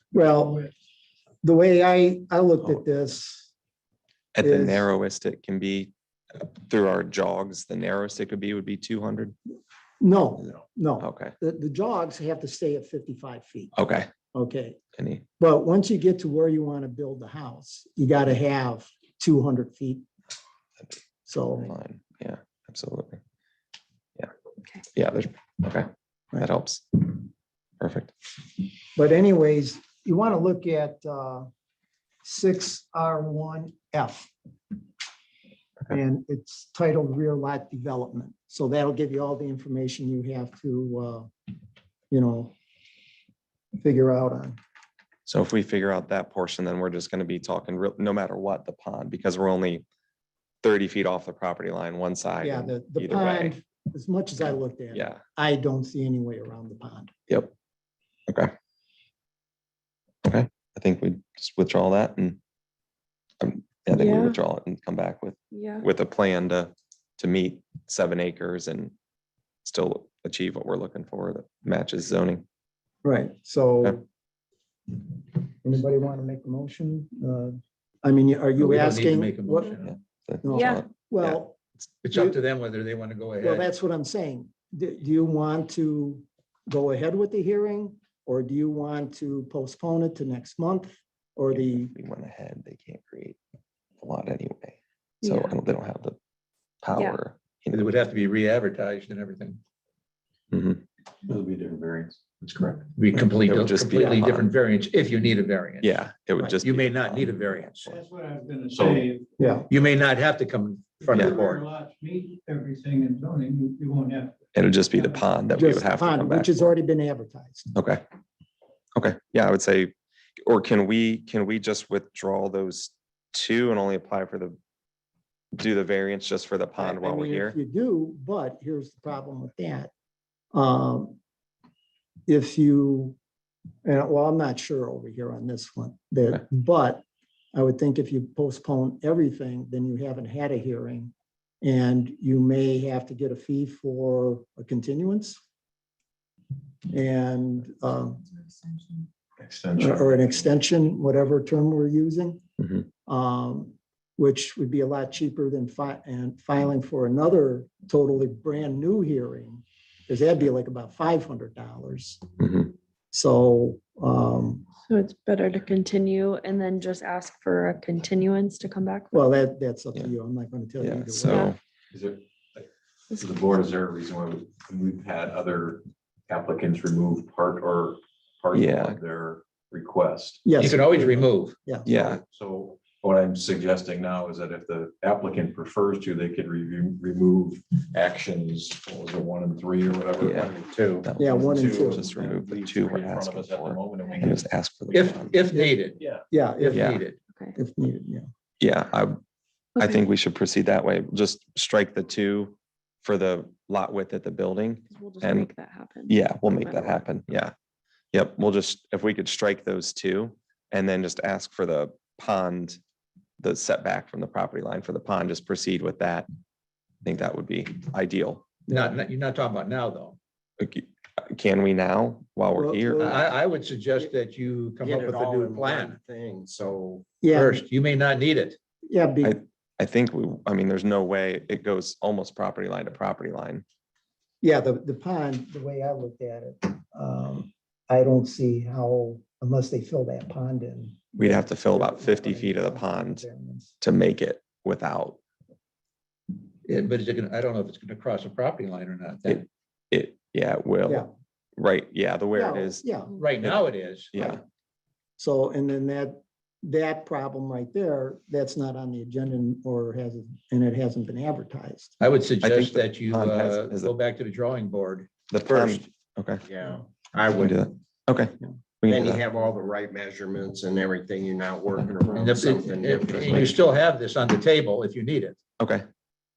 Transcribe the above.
Well, the way I, I looked at this, At the is- narrowest it can be, uh, through our jogs, the narrowest it could be would be two hundred? no, no, Okay, the, the jogs have to stay at fifty-five feet, okay. okay? Any, But once you get to where you want to build the house, you got to have two hundred feet. So, line, yeah, absolutely. Yeah, Okay. yeah, there's, okay, that helps. Perfect. but anyways, you want to look at uh, six R one F. Okay. And it's titled rear lot development. So that'll give you all the information you have to, uh, you know, figure out on. So if we figure out that portion, then we're just gonna be talking real, no matter what, the pond, because we're only thirty feet off the property line, one side. Yeah, and the, the either way. pond, as much as I looked at it, Yeah, I don't see any way around the pond. yep. Okay. Okay, I think we just withdraw that and um, yeah, I think we Yeah. withdraw it and come back with Yeah, with a plan to, to meet seven acres and still achieve what we're looking for that matches zoning. Right, Okay. so. Anybody want to make a motion? Uh, I mean, are No, you we don't need to asking? make a what- motion. Yeah. No, Yeah. Well, It's up to them whether they want to go well, ahead. that's what I'm saying. Do, do you want to go ahead with the hearing? Or do you want to postpone it to next month or the, If We went ahead, they can't create a lot anyway. So Yeah. I don't- they don't have the power. you It know. would have to be re-advertised and everything. Mhm. It'll be a different variance. That's correct. Be completely, It would just be a completely pond. different variance if you need a variance. Yeah, it would Right. just. You be may the not need a pond. variance. That's what I was gonna So- say. yeah, You may not have to come in front of the If your board. lots meet everything in zoning, you, you won't have. It would just be the pond that we just would the have to come pond, back. which has already been advertised. Okay. Okay, yeah, I would say, or can we, can we just withdraw those two and only apply for the, do the variance just for the I- pond I while we're mean, if here? You do, but here's the problem with that. Um, If you, and well, I'm not sure over here on this one, Okay. there, but I would think if you postpone everything, then you haven't had a hearing. And you may have to get a fee for a continuance. And, um, or Extension. or an extension, whatever term we're using. Mhm. um, Which would be a lot cheaper than fi- and filing for another totally brand new hearing. Cause that'd be like about five hundred dollars. Mhm. So, um, so it's better to continue and then just ask for a continuance to come back. well, that, that's up Yeah. to you. I'm not gonna tell you. Yeah, either way. so, Is there, to the board, is there a reason why we- we've had other applicants remove part or parcel Yeah. of their request? You Yes, can always remove. yeah, So what I'm suggesting now is that if the applicant prefers to, they could review, remove actions, what was it, one and three or whatever? Yeah. one and Two. that Yeah, was one and two. Just and remove the leave two three we're in front of asking us at the for moment and we and can- just ask for the If, pond. if needed, Yeah. yeah, if if, Yeah. needed. Okay. if needed, yeah. Yeah, I, I Okay. think we should proceed that way. Just strike the two for the lot width at the building. 'Cause We'll just and- make that happen. Yeah, we'll No make that matter what. happen. Yeah. Yep, we'll just, if we could strike those two and then just ask for the pond, the setback from the property line for the pond, just proceed with that. I think that would be ideal. Not, not- you're not talking about now, though. Okay, Can we now, while we're Well, here? well- I, I would suggest that you come up with a new plan Thing, so. Yeah, first. You may not need it. yeah, be- I think, we. I mean, there's no way it goes almost property line to property line. yeah, the, the pond, the way I looked at it, um, I don't see how, unless they fill that pond in. We'd have to fill about 50 feet of the pond. to make it without Yeah, eh, But is it gonna, I don't know if it's gonna cross a property line or not. then. it. Yeah, Yeah. it will. Right, yeah, the where it Yeah, is. Yeah, Right now it is. Yeah, so, and then that, that problem right there, that's not on the agenda and- or hasn't, and it hasn't been advertised. I would suggest the that you pond has- uh, has a- go back to the drawing board the first. first, okay. Yeah, I We can do would, that. Okay. we can then do you that. have all the right measurements and everything, you're not working And around if- something. and- that and You was- still have this on the table if you need it, Okay.